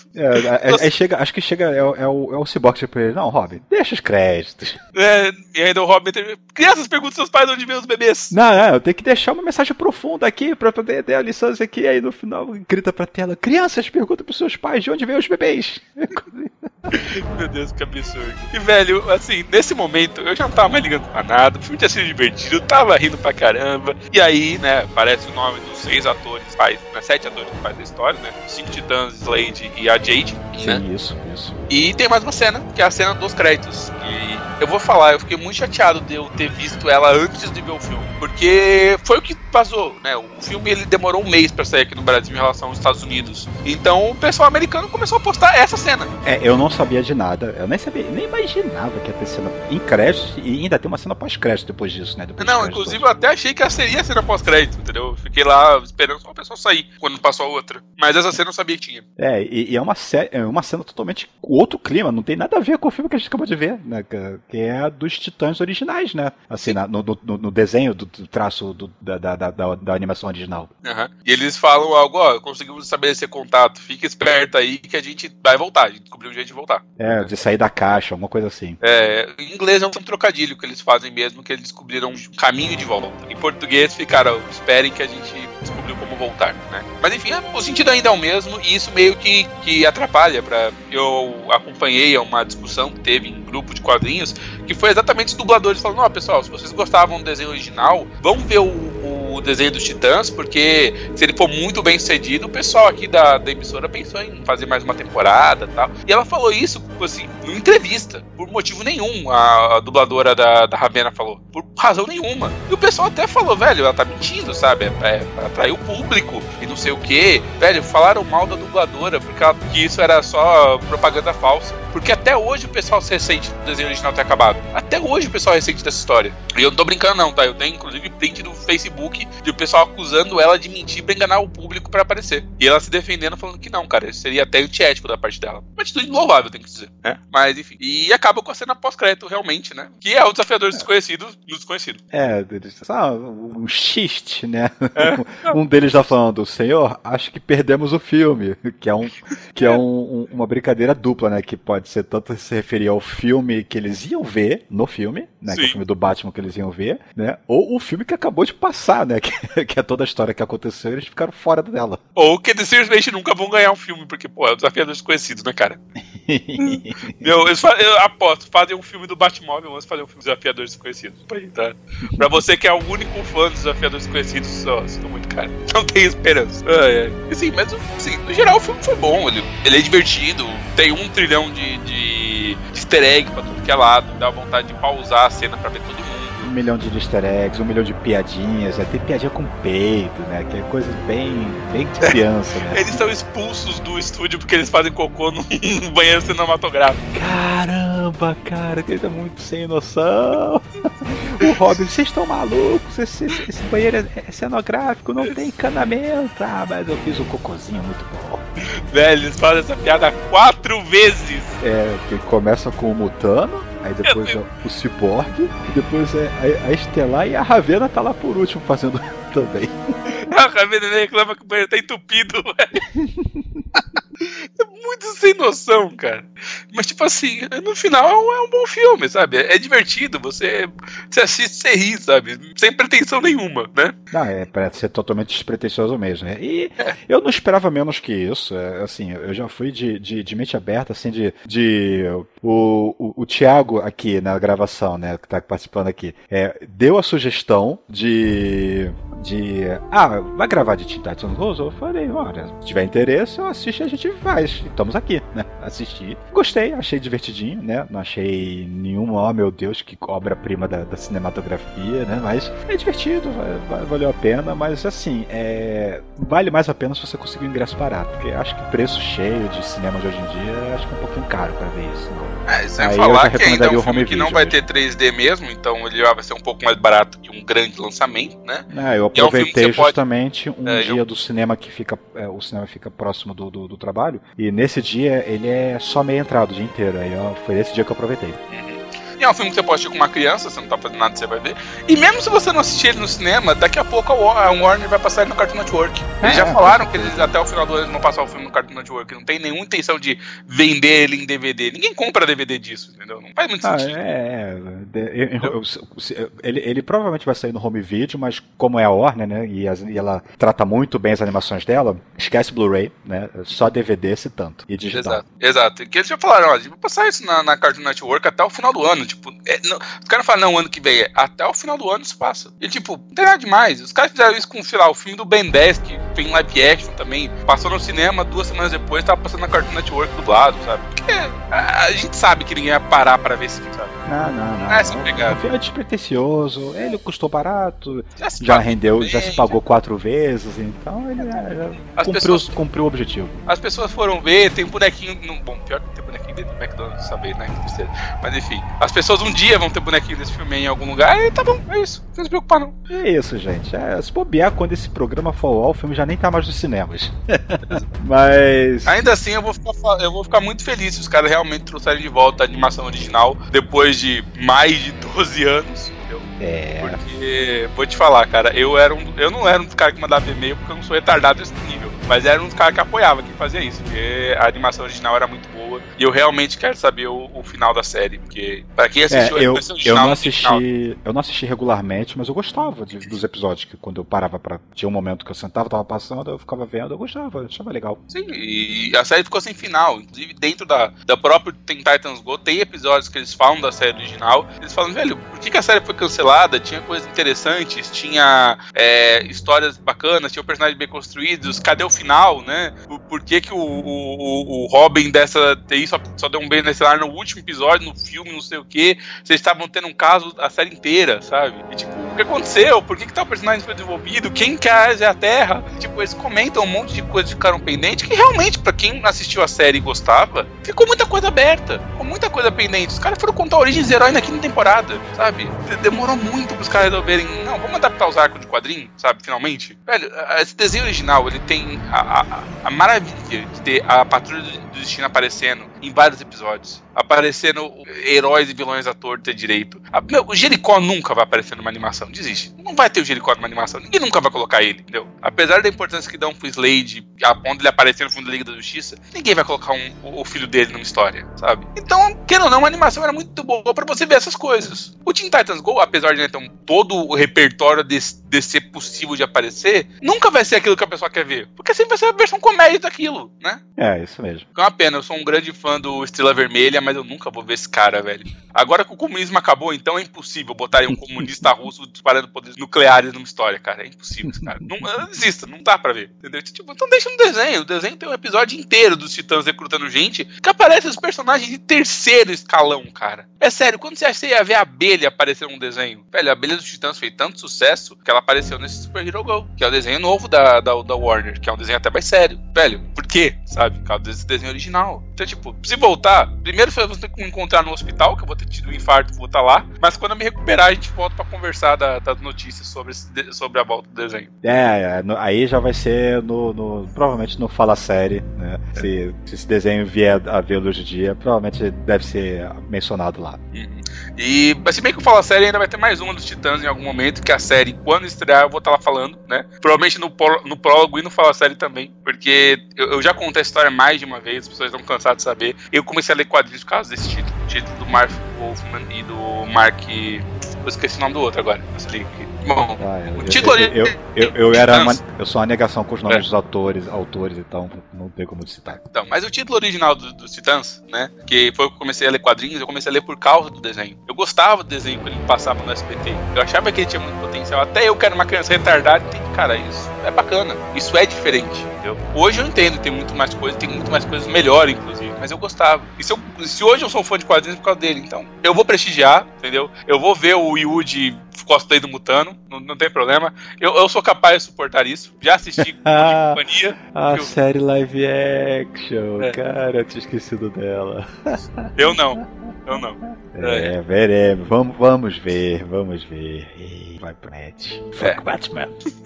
É, aí- aí chega, acho que chega, é, o- é o, é o Cyborg tipo ele, não, Robin, deixa os créditos. É, e ainda o Robin crianças perguntam seus pais de onde vêm os bebês. Não, não, eu tenho que deixar uma mensagem profunda aqui pra poder ter a lição aqui. Aí no final grita pra tela: Crianças, perguntam pros seus pais de onde vêm os bebês. Meu Deus, que absurdo. E, velho, assim, nesse momento eu já não tava mais ligando pra nada. O filme tinha sido divertido, eu tava rindo pra caramba. E aí, né, aparece o nome dos seis atores, faz, né, sete atores que faz a história, né? Os cinco titãs, Slade e a Jade, né? Sim, isso, isso. E tem mais uma cena, que é a cena dos créditos. E eu vou falar, eu fiquei muito chateado de eu ter visto ela antes de ver o filme. Porque foi o que vazou, né? O filme ele demorou um mês pra sair aqui no Brasil em relação aos Estados Unidos. Então o pessoal americano começou a postar essa cena. É, eu não sabia de nada, eu nem sabia, nem imaginava que ia ter cena em crédito e ainda tem uma cena pós-crédito depois disso, né? Depois Não, inclusive eu até achei que seria a cena pós-crédito, entendeu? Eu Fiquei lá esperando só o pessoal sair quando passou a outra. Mas essa cena eu sabia que tinha. É, e, e é, uma é uma cena totalmente outro clima, não tem nada a ver com o filme que a gente acabou de ver, né? Que, é a dos Titãs originais, né? Assim, na- no, no- no desenho do, traço do- da, da, da, da- animação original. Aham. E eles falam algo, ó, conseguimos estabelecer contato, fica esperto aí que a gente vai voltar, a gente descobriu um jeito de voltar. É, de sair da caixa, alguma coisa assim. É, em inglês é um trocadilho que eles fazem mesmo, que eles descobriram um caminho de volta. Em português ficaram, esperem que a gente descobriu como voltar, né? Mas enfim, o sentido ainda é o mesmo e isso meio que, que atrapalha para Eu acompanhei uma discussão que teve em grupo de quadrinhos, que foi exatamente os dubladores falando, ó, pessoal, se vocês gostavam do desenho original, vamos ver o, o desenho dos Titãs, porque se ele for muito bem sucedido, o pessoal aqui da, da emissora pensou em fazer mais uma temporada tal. E ela falou isso, assim, numa entrevista, por motivo nenhum, a, a dubladora da, da Ravena falou, por razão nenhuma. E o pessoal até falou, velho, ela tá mentindo, sabe? É, é pra atrair o público e não sei o que. Velho, falaram mal da dubladora, porque ela, que isso era só propaganda falsa. Porque até hoje o pessoal se ressente do desenho original ter acabado. Até hoje o pessoal ressente dessa história. E eu não tô brincando, não, tá? Eu tenho inclusive print do Facebook de o pessoal acusando ela de mentir pra enganar o público pra aparecer. E ela se defendendo, falando que não, cara, isso seria até antiético da parte dela. Uma atitude louvável, tem que dizer, né? Mas, enfim. E acaba com a cena pós-crédito, realmente, né? Que é o desafiador desconhecido no desconhecido. É, ah, um xiste, né? É. um deles tá falando, senhor, acho que perdemos o filme. Que é, um, que é um, um, uma brincadeira dupla, né? Que pode ser tanto se referir ao filme que eles iam ver no filme, né? Que é o filme do Batman que eles iam ver, né? Ou o filme que acabou de passar, né? Que, que é toda a história que aconteceu e eles ficaram fora dela. Ou que eles simplesmente nunca vão ganhar um filme, porque, pô, é o desafiador desconhecido, né, cara? eu, eu, eu, aposto, fazem um filme do Batmóvel vamos fazer um filme desafiador desconhecido. Tá? Pra você que é o único fã dos desafiadores desconhecidos, só, sinto muito, cara. Não tem esperança. É, é. Assim, mas, assim, no geral, o filme foi bom. Ele, ele é divertido, tem um trilhão de, de, de easter egg pra tudo que é lado, dá vontade de pausar a cena pra ver todo mundo um milhão de easter eggs, um milhão de piadinhas, até piadinha com peito, né? Que é coisa bem, bem de criança, né? eles são expulsos do estúdio porque eles fazem cocô no banheiro cinematográfico. Caramba, cara, ele tá muito sem noção. o Robin, vocês estão malucos? Esse, esse, esse, banheiro é, é cenográfico, não tem encanamento. Ah, mas eu fiz um cocôzinho muito bom. Velho, eles fazem essa piada quatro vezes. É, que começa com o Mutano, Aí depois é o Cyborg, depois é a, a Estelar e a Ravena tá lá por último fazendo também. A Ravena reclama que o banheiro tá entupido, velho. É muito sem noção, cara. Mas, tipo assim, no final é um, é um bom filme, sabe? É divertido, você, você assiste, você ri, sabe? Sem pretensão nenhuma, né? Não, é pra ser totalmente despretensioso mesmo. Né? E é. eu não esperava menos que isso. É, assim, eu já fui de, de, de mente aberta, assim, de. de o, o, o Thiago aqui na gravação, né, que tá participando aqui, é, deu a sugestão de. de. Ah, vai gravar de Titans Go? Eu falei, olha, se tiver interesse, eu assisto e a gente faz. Estamos aqui, né? Assisti. Gostei, achei divertidinho, né? Não achei nenhuma, oh meu Deus, que obra-prima da, da, cinematografia, né? Mas é divertido, valeu a pena, mas assim, é... vale mais a pena se você conseguir um ingresso barato. Porque acho que preço cheio de cinema de hoje em dia, acho que é um pouquinho caro para ver isso. Não. É, sem Aí falar que ainda é um filme que não vai ter 3D mesmo, então ele vai ser um pouco mais barato que um grande lançamento, né? É, eu aproveitei é um justamente pode... um é, dia eu... do cinema que fica, é, o cinema fica próximo do, do, do trabalho, e nesse dia ele é só meia entrada o dia inteiro. Aí foi esse dia que eu aproveitei. Uhum. E é um filme que você pode assistir com uma criança, você não tá fazendo nada, você vai ver. E mesmo se você não assistir ele no cinema, daqui a pouco a Warner vai passar ele no Cartoon Network. Eles é, já falaram que eles até o final do ano vão passar o filme no Cartoon Network. Não tem nenhuma intenção de vender ele em DVD. Ninguém compra DVD disso, entendeu? Não faz muito ah, sentido. É, é. Eu, eu, ele, ele provavelmente vai sair no home video, mas como é a Warner, né? E, as, e ela trata muito bem as animações dela, esquece Blu-ray, né? Só DVD se tanto. E digital. Exato. Exato. Que eles já falaram, ó, vou passar isso na, na Cartoon Network até o final do ano. Tipo, é, não, os caras falam, não, ano que vem, é, até o final do ano isso passa. E tipo, não tem nada demais. Os caras fizeram isso com, sei lá, o filme do Ben 10, que tem live action também. Passou no cinema, duas semanas depois, tava passando na Cartoon Network dublado, sabe? Porque a, a gente sabe que ninguém ia parar pra ver esse filme, sabe? Não, não, não. É, assim, o filme é despretensioso, ele custou barato, já, já rendeu, bem, já se pagou já... quatro vezes, então ele já, já cumpriu, pessoas, cumpriu o objetivo. As pessoas foram ver, tem um bonequinho. Bom, pior que tem bonequinho dentro do McDonald's, saber, né? Mas enfim, as pessoas um dia vão ter bonequinho desse filme em algum lugar e tá bom, é isso. Não se preocupar, não. É isso, gente. É, se bobear quando esse programa for ao, o filme já nem tá mais nos cinemas. Mas. Ainda assim, eu vou, ficar, eu vou ficar muito feliz se os caras realmente trouxerem de volta a animação original depois de mais de 12 anos. É. Porque, vou te falar, cara, eu era um. Eu não era um dos caras que mandava e-mail porque eu não sou retardado nesse nível. Mas era um dos caras que apoiava quem fazia isso. Porque a animação original era muito boa. E eu realmente quero saber o, o final da série. Porque, pra quem assistiu é, eu, eu não assisti. Eu não assisti regularmente, mas eu gostava de, dos episódios. Que quando eu parava pra. Tinha um momento que eu sentava, tava passando, eu ficava vendo, eu gostava, achava legal. Sim, e a série ficou sem final. Inclusive, dentro da, da própria Tem Titans Go, tem episódios que eles falam da série original. Eles falam, velho, por que, que a série foi cancelada? Tinha coisas interessantes, tinha é, histórias bacanas, tinha personagens bem construídos. Cadê o final, né? Por, por que, que o, o, o Robin dessa TI só, só deu um beijo nesse lar no último episódio, no filme, não sei o que. Vocês estavam tendo um caso a série inteira, sabe? E tipo O que aconteceu? Por que, que tal personagem foi desenvolvido? Quem que é a Terra? Tipo, eles comentam um monte de coisas que ficaram pendentes que realmente, para quem assistiu a série e gostava, ficou muita coisa aberta. Ficou muita coisa pendente. Os caras foram contar a origem dos heróis na quinta temporada, sabe? Demorou muito pros caras resolverem. Não, vamos adaptar os arcos de quadrinho, sabe? Finalmente. Velho, esse desenho original, ele tem a, a, a maravilha de ter a Patrulha do Destino aparecendo em vários episódios. Aparecendo heróis e vilões à torta e direito. A, meu, o Jericó nunca vai aparecer numa animação, desiste. Não vai ter o Jericó numa animação, ninguém nunca vai colocar ele, entendeu? Apesar da importância que dão pro Slade, a ponto de ele aparecer no fundo da Liga da Justiça, ninguém vai colocar um, o, o, filho dele numa história, sabe? Então, querendo ou não, a animação era muito boa para você ver essas coisas. O Teen Titans Go, apesar de né, ter um, todo o repertório de, de ser possível de aparecer, nunca vai ser aquilo que a pessoa quer ver. Porque sempre vai ser a versão comédia daquilo, né? É, isso mesmo. É uma pena, eu sou um grande fã do Estrela Vermelha, mas eu nunca vou ver esse cara, velho. Agora que o comunismo acabou, então é impossível botar um comunista russo disparando poderes nucleares numa história, cara. É impossível, cara. Não, não exista, não dá pra ver. Entendeu? Tipo, então deixa no desenho. O desenho tem um episódio inteiro dos titãs recrutando gente que aparecem os personagens de terceiro escalão, cara. É sério, quando você acha que você ia ver a abelha aparecer num desenho? Velho, a abelha dos titãs fez tanto sucesso que ela apareceu nesse Super Hero Go, que é o desenho novo da, da, da Warner, que é um desenho até mais sério. Velho, por quê? Sabe? Por causa desse desenho original. Então, tipo, se voltar, primeiro você vai ter que me encontrar no hospital, que eu vou ter tido um infarto, vou estar lá. Mas quando eu me recuperar, a gente volta para conversar da, das notícias sobre, sobre a volta do desenho. É, é no, aí já vai ser no, no, Provavelmente no Fala Série, né? É. Se, se, esse desenho vier a ver luz de dia, provavelmente deve ser mencionado lá. Uhum. E, se bem que eu falo a série, ainda vai ter mais uma dos Titãs em algum momento, que a série, quando estrear, eu vou estar lá falando, né? Provavelmente no, no prólogo e no Fala Série também, porque eu, eu, já contei a história mais de uma vez, as pessoas estão cansadas de saber. Eu comecei a ler quadrinhos por causa desse título, título do Mark Wolfman e do Mark. Eu esqueci o nome do outro agora, mas ali, Bom, ah, o título eu, eu, eu, eu, era uma, eu sou uma negação com os nomes é. dos autores, autores, então não tem como citar. Então, mas o título original dos do Titãs, né? Que foi que eu comecei a ler quadrinhos, eu comecei a ler por causa do desenho. Eu gostava do desenho quando ele passava no SBT. Eu achava que ele tinha muito potencial. Até eu que era uma criança retardada, entendi, cara, isso é bacana. Isso é diferente, entendeu? Hoje eu entendo, tem muito mais coisas, tem muito mais coisas melhores, inclusive. Mas eu gostava. E se, eu, se hoje eu sou fã de quadrinhos por causa dele, então eu vou prestigiar, entendeu? Eu vou ver o Yuji cosplay do Mutano, não, não tem problema. Eu, eu sou capaz de suportar isso. Já assisti ah, companhia. A eu... série live action, é. cara, eu tinha esquecido dela. Eu não, eu não. É, é. veremos. Vamos, vamos ver, vamos ver. Vai pro net. Fuck é. Batman.